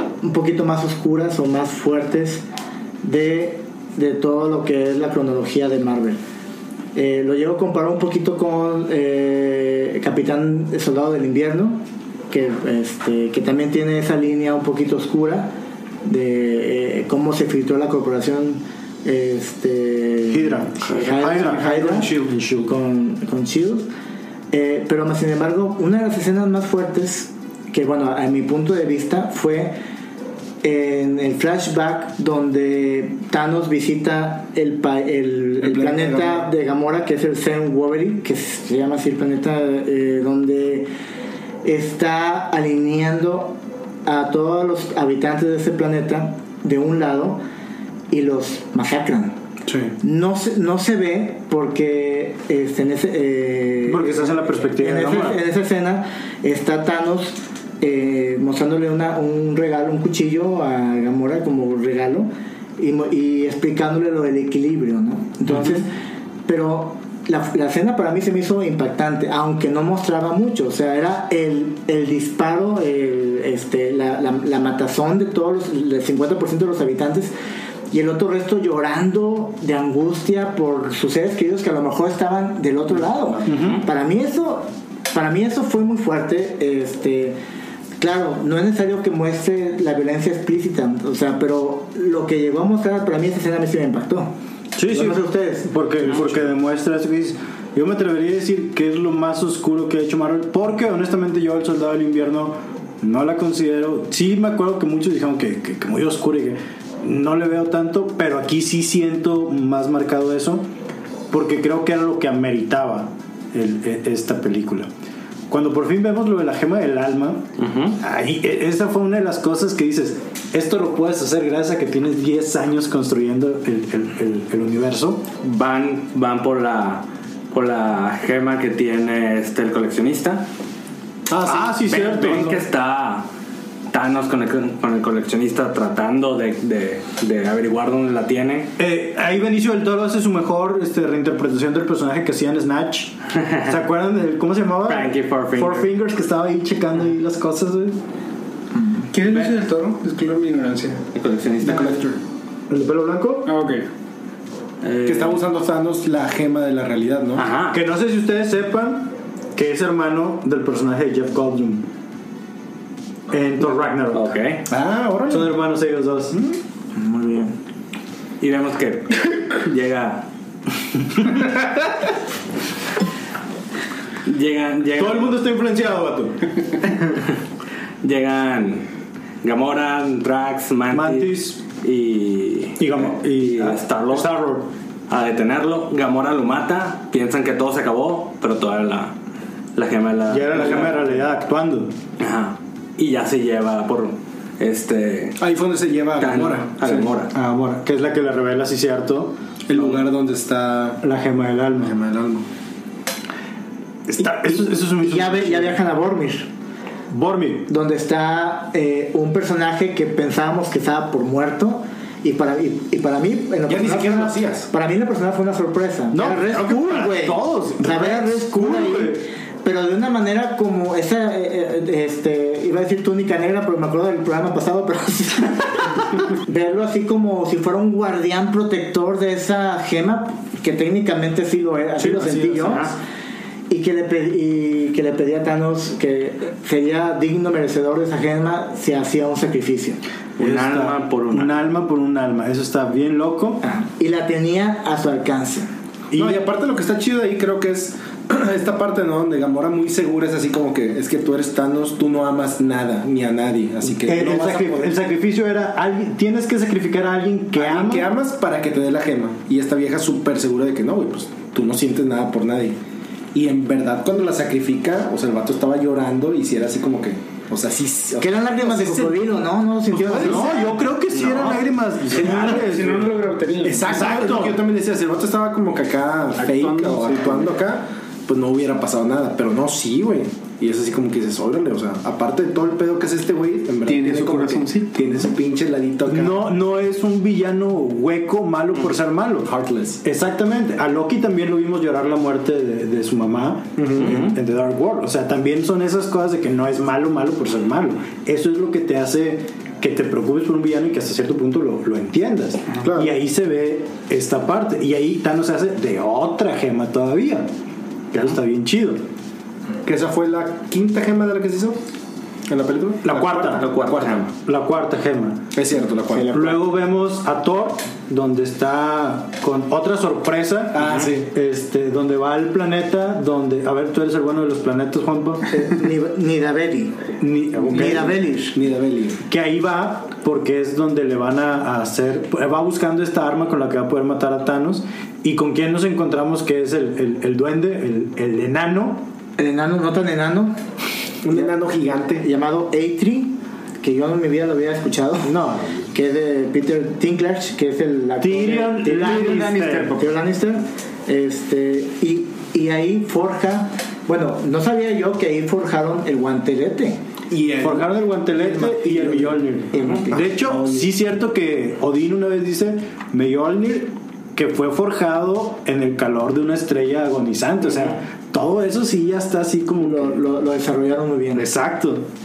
un poquito más oscuras o más fuertes de, de todo lo que es la cronología de Marvel. Eh, lo llevo a comparar un poquito con eh, Capitán Soldado del Invierno, que, este, que también tiene esa línea un poquito oscura de eh, cómo se filtró la corporación este, Hydra. Hydra, Hydra, Hydra and Shield. Con, con Shield. Eh, pero más sin embargo, una de las escenas más fuertes, que bueno, a mi punto de vista, fue en el flashback donde Thanos visita el, pa- el, el planeta, de Gamora, que es el Zen Wolverine, que se llama así el planeta, eh, donde está alineando a todos los habitantes de ese planeta de un lado y los masacran. No se, no se ve porque este, en ese eh, Porque estás en la perspectiva en, de ese- Gamora. en esa escena está Thanos eh, mostrándole una- un regalo, un cuchillo a Gamora como regalo y, mo- y explicándole lo del equilibrio, ¿no? Entonces, pero la, la escena para mí se me hizo impactante, aunque no mostraba mucho, o sea, era el, el disparo, el, este, la, la- la matazón de todos los, del 50% de los habitantes y el otro resto llorando de angustia por sus seres queridos que a lo mejor estaban del otro lado. Para mí eso, para mí eso fue muy fuerte, este claro, no es necesario que muestre la violencia explícita, o sea, pero lo que llegó a mostrar para mí esa escena me sí me impactó. Sí, sí. No sé ustedes. Porque, porque demuestra eso que dices. Yo me atrevería a decir que es lo más oscuro que ha hecho Marvel. Porque honestamente yo, El Soldado del Invierno, no la considero. Sí, me acuerdo que muchos dijeron que, que- que muy oscura y que no le veo tanto. Pero aquí sí siento más marcado eso. Porque creo que era lo que ameritaba el- e- esta película. Cuando por fin vemos lo de la gema del alma, ahí, e- esa fue una de las cosas que dices, esto lo puedes hacer gracias a que tienes 10 años construyendo el, el- el- el universo. Van, van por la por la gema que tiene este el coleccionista. Ah, sí, ven, cierto. ven ¿no? que está Thanos con el, con el coleccionista tratando de, de- de averiguar dónde la tiene. Eh, ahí Benicio del Toro hace su mejor este, reinterpretación del personaje que hacía en Snatch. ¿Se acuerdan de cómo se llamaba? Frankie Four Fingers. Four Fingers, que estaba ahí checando ahí las cosas, güey. ¿Quién es Lucio del Toro? Disculpen mi ignorancia. El coleccionista. ¿El de pelo blanco? Ah, ok. Eh, Que estaba usando Thanos la gema de la realidad, ¿no? Ajá. Que no sé si ustedes sepan que es hermano del personaje de Jeff Goldblum en Thor Ragnarok. Ok. Mm. Ah, órale. Son hermanos ellos dos. Muy bien. Y vemos que llega. llegan, llegan. Todo el mundo está influenciado, vato. Llegan Gamora, Drax, Mantis, Mantis. y, Y Gamo- y- a Star-Lord Star-Lord. a detenerlo. Gamora lo mata, piensan que todo se acabó, pero todavía la, la gema de la- Y era la gema de realidad actuando. Ajá. Y ya se lleva por este Ahí fue donde se lleva a Tan- Gamora. a Sí. Gamora. Ahora, que es la que le revela, si es cierto, El lugar donde está la gema del la alma. gema del alma. Está- eso, eso es un Y ya, ve- ya viajan a Bormir, Bormir. donde está eh, un personaje que pensábamos que estaba por muerto. Y para, y, y para mí, en lo Ya ni personal, siquiera fue una- lo hacías. Para mí, la persona fue una sorpresa. No, Ver a Red claro que Skull, para güey. todos. O sea, ver a Red Red Skull Skull, ahí, güey. Pero de una manera como esa, eh, eh, este, iba a decir túnica negra, pero me acuerdo del programa pasado, pero verlo así como si fuera un guardián protector de esa gema, que técnicamente sí lo era, así Sí, lo así sentí es, yo. ajá. Y que, le pe- y que le pedía a Thanos que sería digno merecedor de esa gema si hacía un sacrificio. Un Eso alma por un alma. alma por un alma. Eso está bien loco. Y la tenía a su alcance. Y- No, y aparte lo que está chido ahí creo que es esta parte, ¿no? Donde Gamora muy segura es así como que es que tú eres Thanos, tú no amas nada ni a nadie, así Eh, que el, no Eh, el vas a sacri- poder- el sacrificio era alguien, tienes que sacrificar a alguien que Alguien ama. que amas para que te dé la gema. Y esta vieja súper segura de que no, güey, pues tú no sientes nada por nadie. Y en verdad cuando la sacrifica, o sea, el vato estaba llorando y si era así como que, o sea, sí, sí, o Que sea, eran lágrimas de sí, sí. cocodrilo, ¿no? No lo sintieron así. No, yo creo que sí eran lágrimas. señores. Ah, Si no, no lo grabaría. Exacto. es lo que Yo también decía, si el vato estaba como que acá fake Actuando, o sí. actuando acá, pues no hubiera pasado nada. Pero no, sí, güey. Y es así como que dices, órale, o sea, aparte de todo el pedo que es este güey, en verdad Tiene su como que- corazoncito. Tiene su pinche ladito acá. No, no es un villano hueco malo por ser malo. Heartless. Exactamente. A Loki también lo vimos llorar la muerte de, de su mamá en, en The Dark World. O sea, también son esas cosas de que no es malo, malo por ser malo. Eso es lo que te hace que te preocupes por un villano y que hasta cierto punto lo, lo entiendas. Claro. Y ahí se ve esta parte. Y ahí Thanos se hace de otra gema todavía. Que eso está bien chido. Que esa fue la quinta gema de la que se hizo en la película. La cuarta. La cuarta. gema. La cuarta gema. Es cierto, la cuarta. Luego vemos a Thor, donde está con otra sorpresa. Ah, Ajá. sí. Este, donde va al planeta, donde. A ver, tú eres el bueno de los planetas, Juanpa. Ni- ni Daveri. Ni, ok. Mirabelish. Ni de Belly. Que ahí va, porque es donde le van a a hacer. Va buscando esta arma con la que va a poder matar a Thanos. Y con quien nos encontramos, que es el, el- el duende, el, el enano. El enano, no tan enano, Un enano gigante. llamado Eitri, que yo en mi vida lo había escuchado. No. Que es de Peter Tinklage, que es el actor- Tyrion Lannister. Tyrion Lannister. Este, y, y ahí forja. Bueno, no sabía yo que ahí forjaron el guantelete. Y el- Forjaron el guantelete y el Mjolnir. El martillo. De hecho, sí es cierto que Odín una vez dice Mjolnir que fue forjado en el calor de una estrella agonizante. O sea, todo eso sí ya está así como... Lo, lo- lo desarrollaron muy bien. Exacto.